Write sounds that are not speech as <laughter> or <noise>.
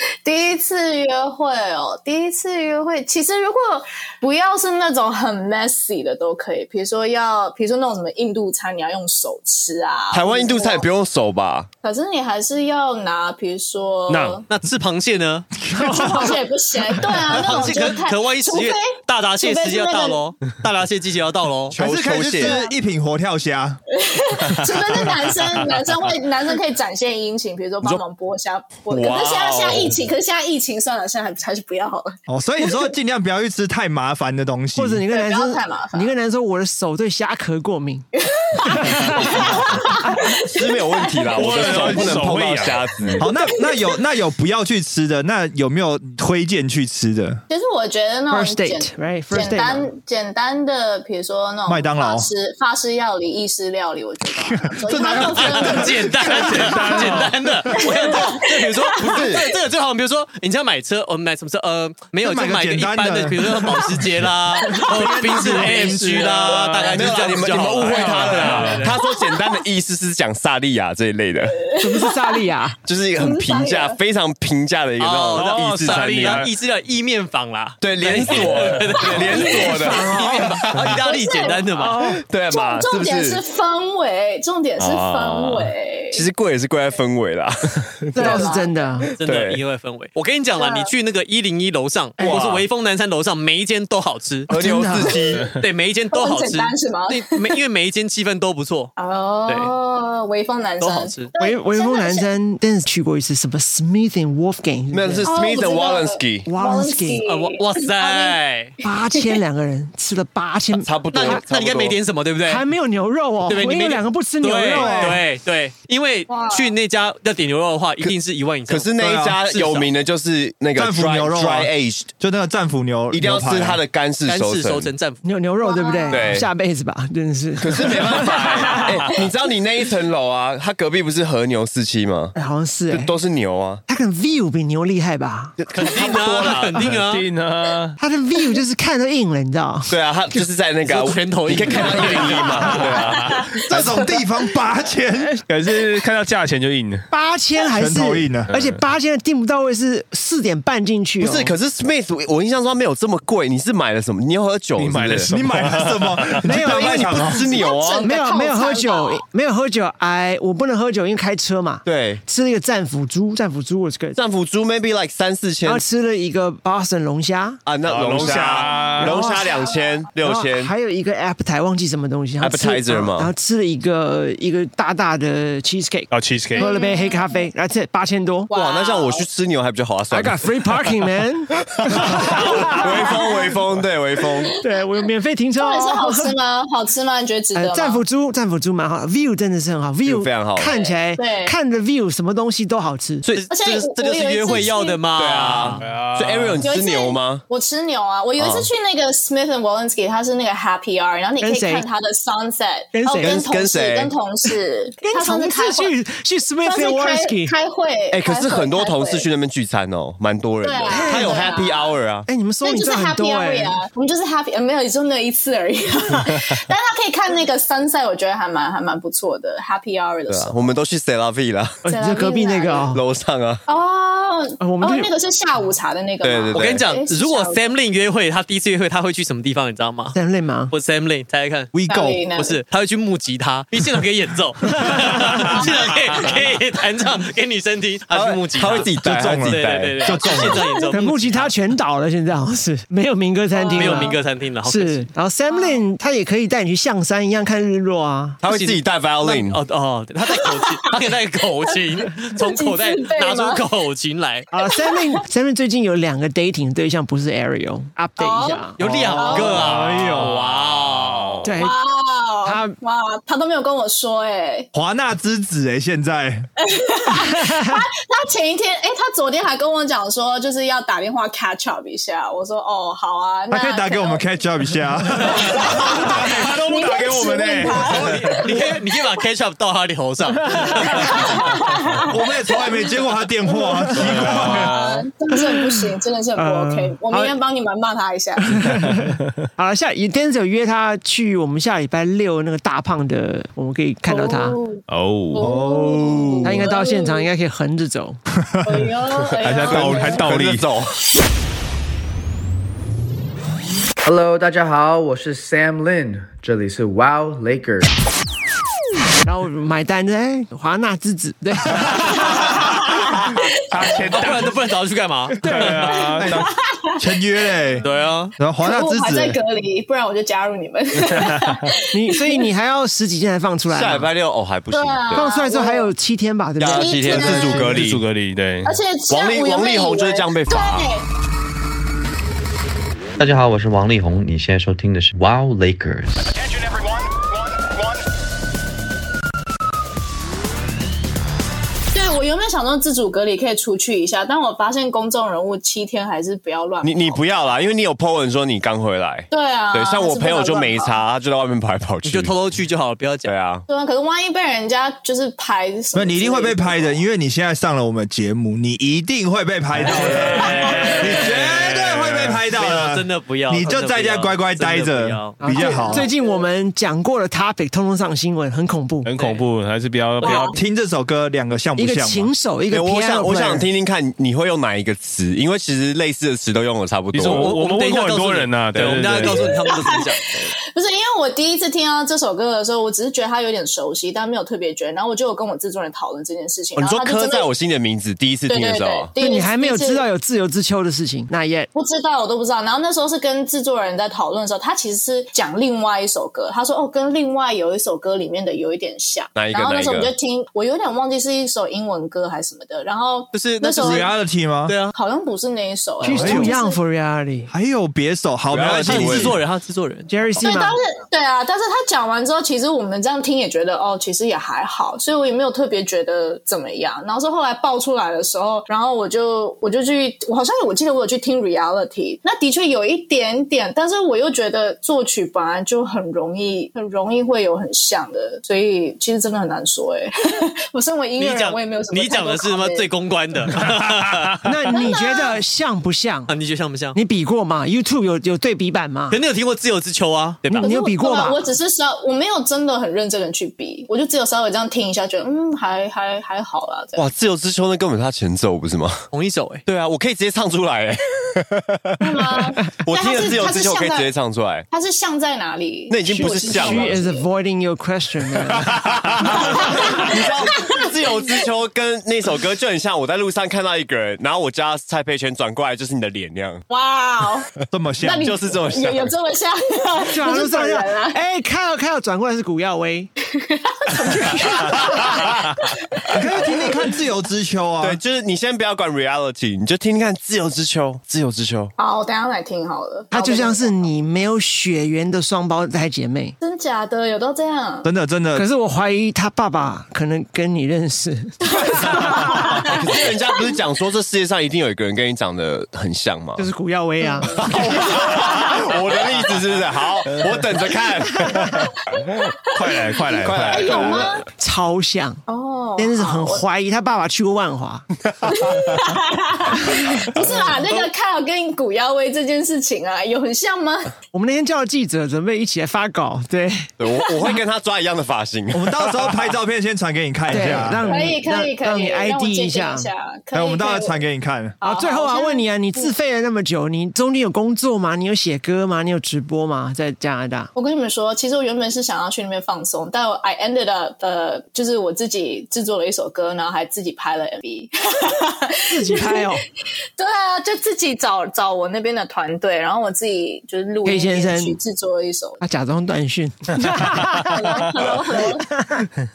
一次约会哦，第一次约会，其实如果不要是那种很 messy 的都可以，比如说要，比如说那种什么印度餐，你要用手吃啊。台湾印度菜也不用，用手吧？可是你还是要拿，比如说那那吃螃蟹呢？螃蟹也不行，对啊，那螃种蟹就可太，可万一十除非月大闸蟹除非时是间要那到个喽，大闸蟹季节要到喽。还求是可以去求蟹吃一品活跳虾，除非是男生，男生会男生可以展现殷勤，比如说帮忙剥虾，剥。可是现在哇哦现在疫情，可是现在疫情算了，现在还还是不要好了。哦，所以你说尽量不要去吃太麻烦的东西，或者你跟男对不生要太麻，烦你跟男生说我的手对虾壳过敏，是没有问题啦，我的手不能碰到虾子。好，那那有那有不要去吃的，那有没有推荐去吃的？其实我觉得那 First 种简 date, right? First 简 date 嘛单简单的，比如说那种麦当劳法式法式料理、意式料理，我觉得这哦哪有很简单，简单，简单的。我想说，就比如说，不是这个最好，比如说你家买车，我们买什么车？呃，没有就就买个买个一 <laughs> 般简单的，的比如说保时捷啦，呃，宾士的 AMG <laughs> 啦，大概啊就啊没是有这啦，样子你就们你们好误了。会他了对啦对。对他说简单的意思是讲萨莉亚这一类的，？什么是萨莉亚 <laughs> 就是一个很平萨莉价、亚非常平价的一个那种意式哦萨餐利厅。啊哦亚，意式的意面坊啦，对，连锁的，连锁的， <laughs> 意面坊，啊意大利简单的 <laughs> 嘛。哦对啊嘛？重 <laughs> 是重不点是氛围，重点是氛围。其实贵也是贵在氛围 <laughs> 啦。这倒是真的。真的，对你会氛围。我跟你讲了，啊你去那个一零一楼上，或是微风南山楼上，每一间都好吃，和 <laughs> 牛四鸡，对，每一间都好都很吃简单是吗，对，每因为每一间气氛都不错，哦，微风男都好生，吃。微微风男生，但是去过一次什么 Smith and Wolfgang，那是哦我 Smith 知道 Walensky，呃 Walensky，啊，哇哇 <laughs> 塞！八千两个人吃了八千，差不 <laughs> 多那你。那差不多你应该没点什么，对不对？还没有牛肉哦。对不对？我你也没有两个不吃牛肉哦。对对对，因为去那家要点牛肉的话，一定是一万以上。可是那一家对啊有名的就是那个战斧 dry 牛肉啊 dry aged，就那个战斧牛，啊一定要吃它 <laughs> 的。的干式干熟式熟成。成战斧，牛牛肉对不对？对下辈子吧，真的是。可是没办法、欸欸你知道你那一层楼啊，它隔壁不是和牛四 <laughs> 期吗？哎，好像是就哎，都是牛啊，他可能 view 比牛厉害吧？肯定啊，肯定啊肯。定啊， <laughs> 他的 view 就是看都硬了，你知道？对啊，它就是在那个啊、你说拳头你可以硬看到一零一嘛，对啊，这种地方八 <laughs> 千，可是看到价钱就硬了。八千还是拳头硬啊而且八千的订不到位是四点半进去、哦，不是，可是 Smith 我我印象中它没有这么贵，你是买了什么？你有喝酒你买了是不你是买了什么？ <laughs> 你没有去大卖因场为哦你不吃牛啊，整没个有套餐吧没有喝酒，没有喝酒，哎，我不能喝酒，因为开车嘛。，对，吃了一个战斧猪，战斧猪我这个，战斧猪 maybe like 三四千然后吃了一个 Boston 龙虾，啊，那啊龙龙虾虾龙虾两千六然千后，还有一个 appetite 忘记什么东西然后吃 Appetizer 嘛然后吃了一个一个大大的 cheesecake，哦，cheesecake，嗯喝了杯黑咖啡，然后这八千多。哇，那像我去吃牛还比较划 I 算。 got free <laughs> parking man，微风微风，对微风，啊对我有免费停车到底是好哦。 <laughs> 吃吗？好吃吗？你觉得值得呃，吗？战斧猪，战斧猪蛮好，view view 真的是很好 view 非常好看起来对对看着 view 什么东西都好吃。所以，所而且这个这个我我有是一约次会要去的嘛？对啊对啊，以 Ariel 你有一次吃牛吗？我吃牛啊！我有一次啊去那个 Smith and Wollensky，它是那个 Happy Hour，然后你可跟以谁看它的 sunset，跟然后谁跟同跟事谁跟同事， <laughs> 跟他上次同开事会，去去 Smith 上 and 次 Worsky，开开会，哎、可开会是很多同事去。开会那边聚餐哦，蛮多人的。对啊他有对啊 Happy Hour 啊，哎，你们说那你就是这很 happy 多哎 hour，啊，我们就是 happy，呃没有，也就那一次而已。 <laughs> 但是他可以看那个 sunset，我觉得还蛮还蛮不错的 happy hour 的对时啊，候。我们都去 c e l a v i 啦，哦你这隔壁那个哦，楼上啊。哦，呃我们哦就那个是下午茶的那个对吗，对对我跟你讲哎，如果是 Sam Lin 约会，他第一次约会他会去什么地方，你知道吗？ <laughs> 三类吗？我 Sam Lin 猜猜看。 We 哪 go，里呢不是，他会去木吉他，因为现场可以演奏，现场可以可以弹唱给女生听。他去木吉他，他会自己带，就他中会了自对己带，对对对，就中现场演奏。可木吉他全倒了，现在好像是 <laughs> 没有民歌餐厅 <laughs> 哦了，啊没有民歌餐厅了，好可惜是。然后 Sam 哦 Lin 他也可以带你去象山一样看日落 <laughs> 啊。他会自己带 violin。哦哦，他带口琴， <laughs> 他可以带口 <laughs> 琴，从口袋自己自备拿吗出口琴来。好了，Sam Lin Sam Lin 啊最近有两个 dating 对象不是 Ariel，update 一下。有两个啊！哎呦，哇！哦对，哇哦，他哇，他都没有跟我说哎、华纳之子哎、现在他前一天哎、他昨天还跟我讲说，就是要打电话 catch up 一下。我说哦，好啊，那他可以打给我们 catch up 一 <laughs> 下，他都不打给我们哎、你你可以你可以把 ketchup 倒他的头上， <laughs> 欸我们也从来没接过他电话、奇怪。啊，真的是很不行，真的是很不 OK、嗯我明天帮你们骂他一下。好了，下 Denzel 约他去我们下礼拜六那个大胖的，我们可以看到他，哦，哦他应该到现场，应该可以横着走。哎呦，哎还在呦倒还倒倒立立，走， Hello，大家好，我是 Sam Lin，这里是 Wow Laker。然后买单，哎，华纳之子， <laughs> 对，他先不然打都不能找他去干嘛？ <laughs> 对啊，当签约嘞、对啊，然后华纳我之还子、欸在隔离，不然我就加入你们。你所以你还要十几天才放出来嘛，啊下礼拜六哦还不行。对啊对放出来之后还有七天吧，对不要对？七天自主隔离自自主主隔隔离，对，而且王力我原本王力以为宏就是这样被罚对大家好，我是王力宏，你现在收听的是 Wow Lakers。对，我原本想说自主隔离可以出去一下，但我发现公众人物七天还是不要乱跑。你你不要啦，因为你有 po 文说你刚回来。对啊，对，像我朋友就没差。差，他就在外面跑来跑去。你就偷偷去就好了，不要讲对。啊，对啊，可是万一被人家就是拍什那么，你一定会被拍的，。因为你现在上了我们节目，你一定会被拍到的，你绝对会被拍到不的，要真的不要你就在家乖乖待真的不着要比较好。啊最近我们讲过的 topic 通通上新闻，很恐怖。很恐怖，还是比较比较哇听这首歌，两个像不一个像琴吗？手，一个对，哎我 piano 想我想 player 听听看你会用哪一个词，因为其实类似的词都用的差不你多说了。我们等一下问过很多告诉你人呐对，对我们大家对对告诉你他们都怎么讲。不是因为我第一次听到这首歌的时候，我只是觉得它有点熟悉，但没有特别觉得。然后我就有跟我制作人讨论这件事情。哦你然后说他就刻真的在我心里的名字，第一次对听对的时候对，，第一就你还没有第一次知道有自由之秋的事情，那也不知道，我都不知道。然后那时候是跟制作人在讨论的时候，他其实是讲另外一首歌，他说哦，跟另外有一首歌里面的有一点像。哪一个然后那时候我哪一们个就听，我有点忘记是一首英文歌还是什么的。然后就是那那时候 Reality 吗？对啊，好像不是那一首、欸， she's 好像 too 是 young for reality。还有别首，好，没关系他，是我也制作人，他是制作人。 Jerry C 对，但嘛是，对啊，但是他讲完之后，其实我们这样听也觉得哦，其实也还好，所以我也没有特别觉得怎么样。然后是后来爆出来的时候，然后我就我就去，我好像我记得我有去听 Reality，那的确有一点点，但是我又觉得作曲本来就很容易，很容易会有很像的，所以其实真的很难说哎、 <laughs> 我身为音你乐人，讲我也没有什么你讲的是什么最公关的？ <laughs> 那你觉得像不像啊，？你觉得像不像？你比过吗？YouTube 有有对比版 <laughs> 吗可？你有听过《自由之秋》啊，对吧？你有比过吧吧？我只是稍，我没有真的很认真的去比，我就只有稍微这样听一下，觉得嗯，还还还好啦。这样哇，自由之秋那根本是他前奏不是吗？同一首哎，对啊，我可以直接唱出来，哎是吗？ <laughs> 我听但了它是自由之秋它是可像以直接在唱出来。它是像在哪里？那已经不是像？She 了 is avoiding your question. 啊 man. <laughs> 你知道《自由之秋》跟那首歌就很像，我在路上看到一个人，然后我叫他蔡佩轩，转过来就是你的脸那样，哇哦，这么像那，你就是这么像 <laughs> 有有这么像？就好像上下完了。哎，Kyle Kyle 转过来是古耀威，你可以听听看《自由之秋》啊。对，就是你先不要管 reality，你就听听看《自由之秋》， <laughs> 哦《自由之秋》好，我等一下来听好了。她就像是你没有血缘的双胞胎姐妹。真假的，有都这样。真的真的，可是我怀疑她爸爸可能跟你认识，哎。可是人家不是讲说这世界上一定有一个人跟你长得很像吗？就是古耀威啊。 <laughs> 我的例子是不是？好，我等着看。哎快来快来 <laughs> 快来快来！有吗？超像哦但是很怀疑他爸爸去过万华，不是 <laughs> 啦，那个凯尔跟古妖威这件事情啊，有很像吗？我们那天叫了记者准备一起来发稿，对对我我会跟他抓一样的发型。我们到时候拍照片先传给你看一对，下，让可你以，可以，让可让以，你让 ID 我鉴定下一。下。可以哎，我们到时可候以传给你看。好，最后啊，好嗯问你啊，你自费了那么久，你中间有工作吗？你有写歌吗？你有直播吗？在加 <laughs> 拿大？我跟你们说，其实我原本是想要去那边放松，但我 I ended up 呃，就是我自己制作了一首歌，然后还自己拍了 MV。自己拍哦，对啊，就自己找找我那边的团队，然后我自己就是录黑音先生编曲制作了一 <laughs> 首。啊，假装断讯， Hello Hello，